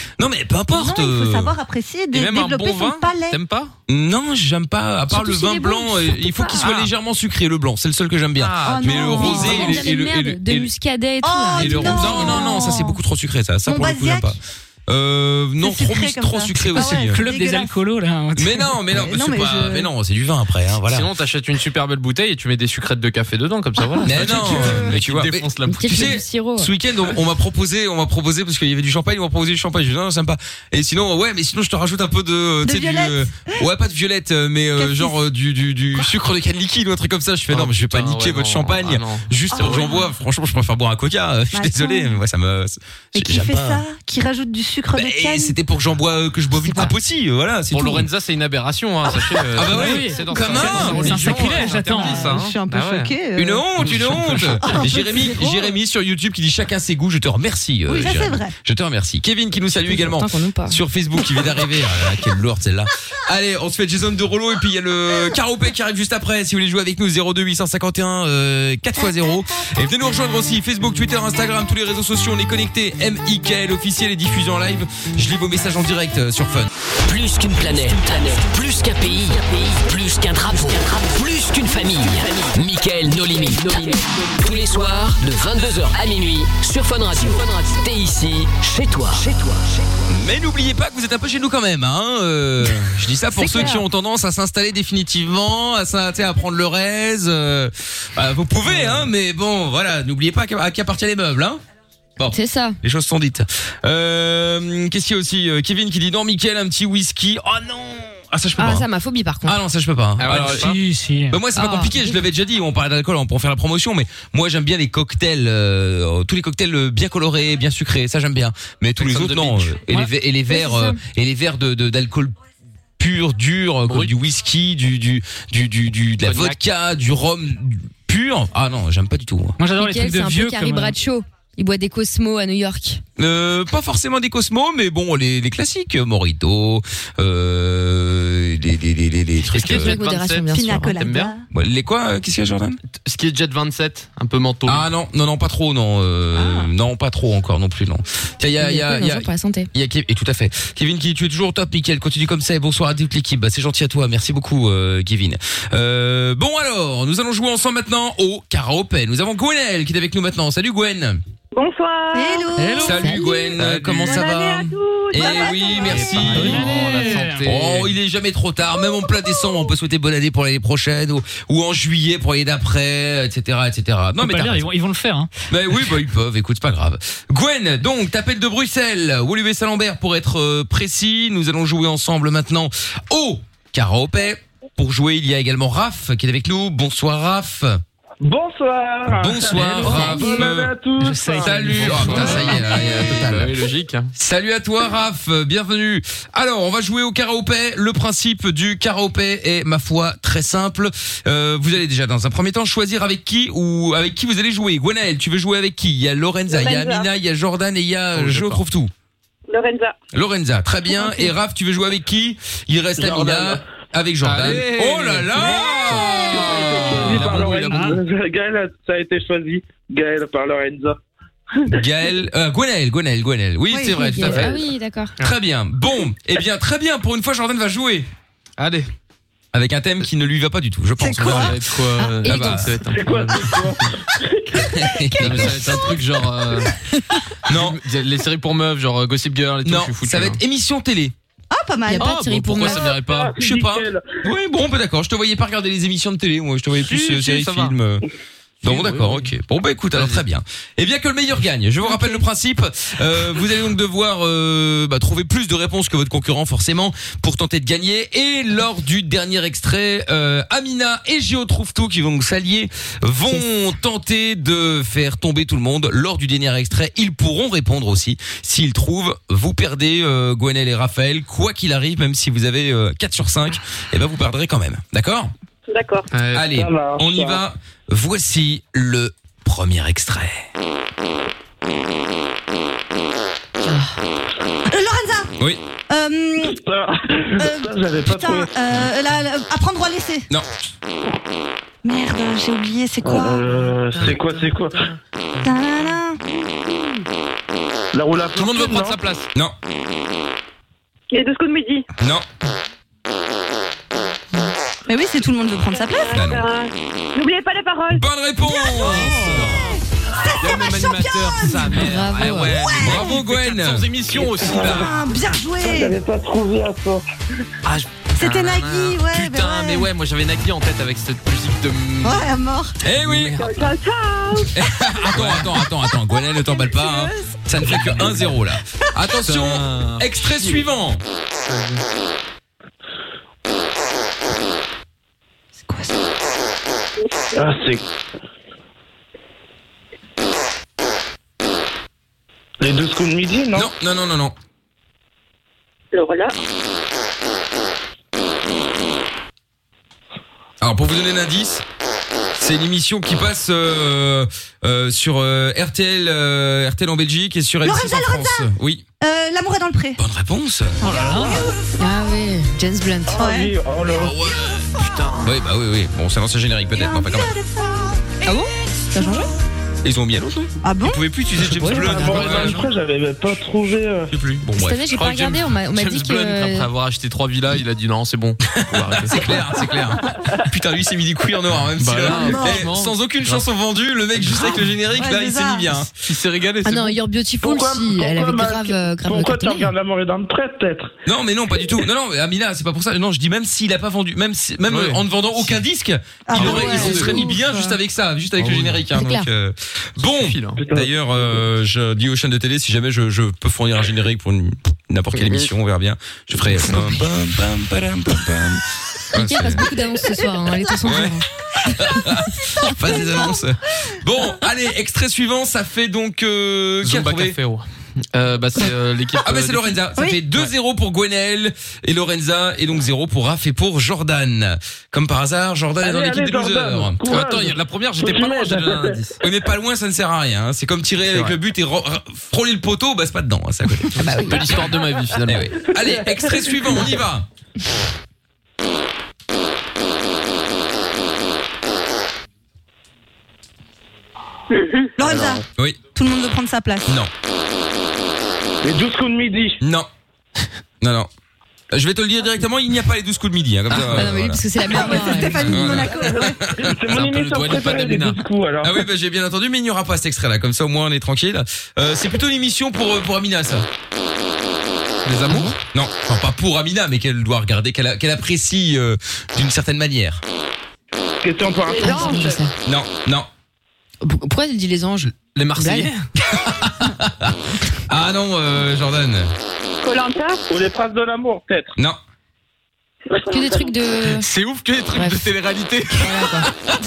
Non mais peu importe. Non, il euh, faut savoir apprécier, dé- Et même un développer bon son vin. palais. T'aimes pas Non j'aime pas. À part Surtout le s'il vin est bon, blanc, euh, il faut qu'il soit pas. légèrement sucré le blanc. C'est le seul que j'aime bien. Ah, Oh mais non. le Mais rosé ils et vendent le- jamais et de le- et le- merde, de et le- muscadet et tout. Oh, là. Et le Non. rhum- non, non, non, ça c'est beaucoup trop sucré, ça. Ça Mon pour le coup, j'aime pas. Basiac. Euh, non, C'est trop, sucré mis- comme trop ça. sucré Ah aussi. ouais. euh. Club des Dégueulasse. alcolos, là. Mais non, mais non, Mais bah, non, c'est mais pas- je- mais non, c'est du vin après, hein, voilà. Sinon, t'achètes une super belle bouteille et tu mets des sucrettes de café dedans, comme ça, voilà. mais non, euh, mais tu vois. mais Défonce la Une petite Tu sais, feuille de sirop. Ce week-end, on, on m'a proposé, on m'a proposé parce qu'il y avait du champagne, on m'a proposé du champagne. Je dis non, non, sympa. Et sinon, ouais, mais sinon, je te rajoute un peu de, euh, De tu sais, du, violette. euh, ouais, pas de violette, euh, mais euh, Cassis. genre euh, du, du, du sucre de canne liquide ou un truc comme ça. Je Oh, fais non, mais je vais pas niquer votre champagne. Juste, Ah euh, j'en ouais. bois. Franchement, je préfère boire un Coca. euh, Je suis Bah, désolé, attends. mais moi, ça me. Et qui j'aime fait pas. ça Qui rajoute du sucre Bah, de canne C'était pour que j'en bois, euh, que je bois une pas- coupe aussi, euh, voilà. c'est Pour tout. Lorenza, c'est une aberration, hein, sachez. euh, Ah bah c'est- oui, c'est comment c'est dans sa C'est un religion, sacrilège, c'est interdit, attends. ça, hein. Je suis un peu Ah ouais. choquée. euh. Une honte, une honte. peu Jérémy, zéro. Jérémy sur YouTube qui dit chacun ses goûts. Je te remercie. euh, Oui, ça c'est Jérémy. vrai. Je te remercie. Kevin qui nous salue également. Tant qu'on nous parle. Sur Facebook qui vient d'arriver. Ah là là, quelle lourde celle-là. Allez, on se fait Jason de Rollo et puis il y a le Caropé qui arrive juste après. Si vous voulez jouer avec nous, 02 851 euh, 4x0. Et venez nous rejoindre aussi Facebook, Twitter, Instagram, tous les réseaux sociaux. On est connectés. MIKL officiel et diffusé en live. Je lis vos messages en direct euh, sur Fun. Plus qu'une planète, plus qu'un pays, plus qu'un drapeau, plus qu'une famille. Michael No Limit. Tous les soirs, de 22h à minuit, sur Fun Radio. T'es ici, chez toi. Chez toi. Mais n'oubliez pas que vous êtes un peu chez nous quand même. Hein euh, je dis ça pour C'est ceux clair. qui ont tendance à s'installer définitivement, à, s'in- tu sais, à prendre le reste. vous pouvez, hein, mais bon, voilà, n'oubliez pas qu'à- à qui appartiennent les meubles. Hein C'est ça. les choses sont dites. Euh, Qu'est-ce qu'il y a aussi Euh, Kevin qui dit non, Mickaël, un petit whisky. Oh non Ah ça je peux Ah, pas. ça m'a phobie par contre. Ah non, ça je peux pas. hein. Ah ouais, Alors, Si, tu- si. bah, moi c'est pas Ah. compliqué, je l'avais déjà dit, on parlait d'alcool on- pour faire la promotion, mais moi j'aime bien les cocktails, euh, tous les cocktails euh, bien colorés, bien sucrés, ça j'aime bien. Mais tous les Jackson autres de non. Beach. euh, Et, Ouais. les, ve- et les verres, c'est ça. euh, et les verres de de- d'alcool pur, dur, euh, comme Brut. du whisky, du du du du, du- de la Cognac. vodka, du rhum pur. Ah non, j'aime pas du tout. moi. Moi, j'adore les Michael, trucs c'est de un vieux. peu Carrie comme, euh, Bradshaw. Il boit des Cosmos à New York. Euh, pas forcément des Cosmos, mais bon, les, les classiques, euh, Morito, euh, les, les, les, les, les Est-ce trucs. qu'il y a euh, Avec Jet 27, modération, bien sûr. Pina colada. T'aimes bien ouais, les quoi euh, Qu'est-ce qu'il y a, Jordan Ce qui est Jet 27, un peu manteau. Ah non, non, non, pas trop, non, euh, non, pas trop encore, non plus, non. Tiens, il y a, il y a, il y a, pour la santé. il y a Kev- et tout à fait. Kevin qui dit, tu es toujours au top, Mickaël, continue comme ça et bonsoir à toute l'équipe. Bah, c'est gentil à toi, merci beaucoup euh, Kevin. Euh, bon alors, nous allons jouer ensemble maintenant au karaopé. Nous avons Gwenel qui est avec nous maintenant. Salut Gwen. Bonsoir. Hello. Hello. Salut, Gwen, Salut. comment ça Bonne va année hein. à tous. Eh Bonne année. oui, merci. Pareillement, la santé. Oh, il est jamais trop tard. Même en plein décembre, on peut souhaiter bonne année pour l'année prochaine ou, ou en juillet pour l'année d'après, etc., etc. ah, Non, faut mais pas le dire, t'as ils raison. vont, ils vont le faire. Hein. Mais oui, bah, ils peuvent. Écoute, c'est pas grave. Gwen, donc, t'appelles de Bruxelles. Woluwe Salambert, pour être euh, précis. Nous allons jouer ensemble maintenant au karaopé. Pour jouer, il y a également Raph qui est avec nous. Bonsoir Raph. Bonsoir. Bonsoir Raph. Bonne année à tous. Salut. Ah, putain, ça y est, là, il y a la totale. bah logique. Salut à toi Raph, bienvenue. Alors, on va jouer au karaopé. Le principe du karaopé est ma foi très simple. Euh, vous allez déjà dans un premier temps choisir avec qui ou avec qui vous allez jouer. Gwenaël, tu veux jouer avec qui Il y a Lorenza, il y a Lorenza. Amina, il y a Jordan et il y a Oh, Jo trouve tout. Lorenza. Lorenza, très bien. Et Raph, tu veux jouer avec qui Il reste Jordan. Amina avec Jordan. Allez. oh là là Ah. Par Ah, Lorenza. Gaël, ça a été choisi. Gaël par Lorenza. Gaël, euh, Gwenaël, Gwenaël, Gwenaël. Oui, c'est vrai, tout à fait. Ah oui, d'accord. Très bien. Bon, eh bien, très bien. Pour une fois, Jordan va jouer. Allez. Avec un thème qui ne lui va pas du tout, je pense. quoi Ah, Ça va être quoi, euh, bah, Élégance. ça va être un- C'est quoi, Non, mais ça va être un truc genre. euh, Non. Les séries pour meufs, genre euh, Gossip Girl et tout. Non, je suis foutu, ça va hein. être émission télé. Ah, pas mal. Ah, bon, pourquoi ça m'irait pas Je sais pas. Oui, bon, bah d'accord. Je te voyais pas regarder les émissions de télé, moi. Je te voyais plus Si, euh, si, séries, ça va. films. euh. Non, bon, d'accord, ok. Bon, bah écoute, alors très bien. Eh bien, que le meilleur gagne. Je vous rappelle le principe. Euh, vous allez donc devoir euh, bah, trouver plus de réponses que votre concurrent, forcément, pour tenter de gagner. Et lors du dernier extrait, euh, Amina et Gio Trouve-Tout, qui vont donc s'allier, vont tenter de faire tomber tout le monde. Lors du dernier extrait, ils pourront répondre aussi. S'ils trouvent, vous perdez euh, Gwenel et Raphaël. Quoi qu'il arrive, même si vous avez euh, 4 sur 5, eh ben, vous perdrez quand même. D'accord D'accord. Allez, on y va. Voici le premier extrait. Euh, Lorenza Oui. euh, J'avais pas Putain, trouvé. euh, la- la- apprendre ou à laisser Non. Merde, j'ai oublié, c'est quoi Euh, c'est quoi, c'est quoi Tadadam. La roulade. Tout le monde veut prendre sa place. Non. Les deux secondes de midi. Non. Mais oui, c'est tout le monde veut prendre sa place. Euh, N'oubliez pas les paroles. Bah Bonne réponse C'est ma championne Eh ouais, Bravo Gwen Sans émission aussi. Putain, Ah, Bien joué J'avais pas trouvé à ça. Ah, C'était Nagui, ouais. ben Putain, mais ouais, moi j'avais Nagui en tête avec cette musique de. Ouais, à mort. Eh oui Ciao, ciao. Attends, attends, attends, attends. Gwenaël, ne t'emballe pas. hein. Ça ne fait que 1-0 là. Attention, Putain. extrait suivant. Ah, c'est. Les deux secondes midi, non Non, non, non, non, non. Le relais. Alors pour vous donner un indice, c'est une émission qui passe euh, euh, sur euh, RTL, euh, RTL en Belgique et sur M6 Lorenza, Oh en France. Oui. Euh, L'amour est dans le pré. Bonne réponse. Ah oui, James Blunt. Ah Ouais. Oui, oh là. Oui, bah oui, oui. Bon, c'est un ancien générique peut-être, mais enfin quand même. Ah bon Ça a changé Ils ont mis à l'autre. non Ah bon Vous pouvez plus utiliser James Ouais, Blunt. avant, Ouais, je après, j'avais pas trouvé. euh, sais plus. Bon, Cette bref. année, j'ai pas regardé, on m'a on m'a dit que. Après avoir acheté trois villas, il a dit non, c'est bon. on va arrêter. C'est clair, c'est clair. Putain, lui, il s'est mis des couilles en noir, même Bah si. là, eh, franchement. sans aucune chanson vendue, le mec, juste avec le générique, Ah. Ouais, là, il s'est c'est mis ça. bien. Il s'est régalé. Ah c'est non, bon. Your Beautiful, Pourquoi- si, elle avait pourquoi, Marc grave, euh, grave Pourquoi tu cartonné. regardes l'amour est dans le prêt, peut-être Non, mais non, pas du tout. Non, non, mais Amina, c'est pas pour ça. Non, je dis même s'il a pas vendu, même, si- même Ouais. euh, en ne vendant aucun disque, Ah il, aurait- ouais, il se de serait mis ouf. bien juste avec ça, juste avec Ah le oui. générique. hein, C'est donc, euh, Bon. Fil, hein. Putain. D'ailleurs, euh, je dis aux chaînes de télé si jamais je, je peux fournir un générique pour une- n'importe quelle émission, on verra bien. Je ferai. euh, Bam, bam, bam, badam, bam, bam. Ah, Mickaël passe c'est- beaucoup d'annonces ce soir, hein, les temps sont Ouais. durs. Pas des annonces. Bon, allez, extrait suivant, ça fait donc euh, qui a Zumba trouvé Caféo. Euh, bah, c'est euh, l'équipe. Ah bah euh, c'est des- Lorenza, ça Oui. fait 2-0 pour Gwenaël et Lorenza et donc 0 pour Raph et pour Jordan. Comme par hasard, Jordan est dans Allez, l'équipe allez, des losers. Jordan, courage. Attends, il y a- La première, j'étais Faut pas qu'il loin, j'ai m'aide. donné un indice. oui, mais pas loin, ça ne sert à rien. hein. C'est comme tirer avec vrai. le but et ro- r- frôler le poteau, bah c'est pas dedans, hein, c'est à côté. Un peu l'histoire de ma vie Eh finalement. oui. Allez, extrait suivant, on y va. Lorenza, Oui, tout le monde veut prendre sa place. non, Les 12 coups de midi. non, non, non. Je vais te le dire directement, il n'y a pas les 12 coups de midi. hein, comme ça, Ah euh, non, mais lui, voilà. parce que c'est la Ah meilleure ouais, main, c'est elle. Stéphanie de Voilà. Monaco. ouais. C'est un peu mon le émission doigt de préférée, les Padamina. 12 coups, alors. Ah oui, bah, j'ai bien entendu, mais il n'y aura pas cet extrait-là. Comme ça, au moins, on est tranquille. Euh, c'est plutôt une émission pour, euh, pour Amina, ça. Les amours Non, enfin, pas pour Amina, mais qu'elle doit regarder, qu'elle a- qu'elle apprécie euh, d'une certaine manière. Question par rapport. Ah, c'est bon, ça. Non, non. Pourquoi elle dit les anges Les Marseillais. Ah non, euh, Jordan. Colanta. Ou les princes de l'amour, peut-être. Non. Que des trucs de. C'est ouf que les trucs de télé-réalité.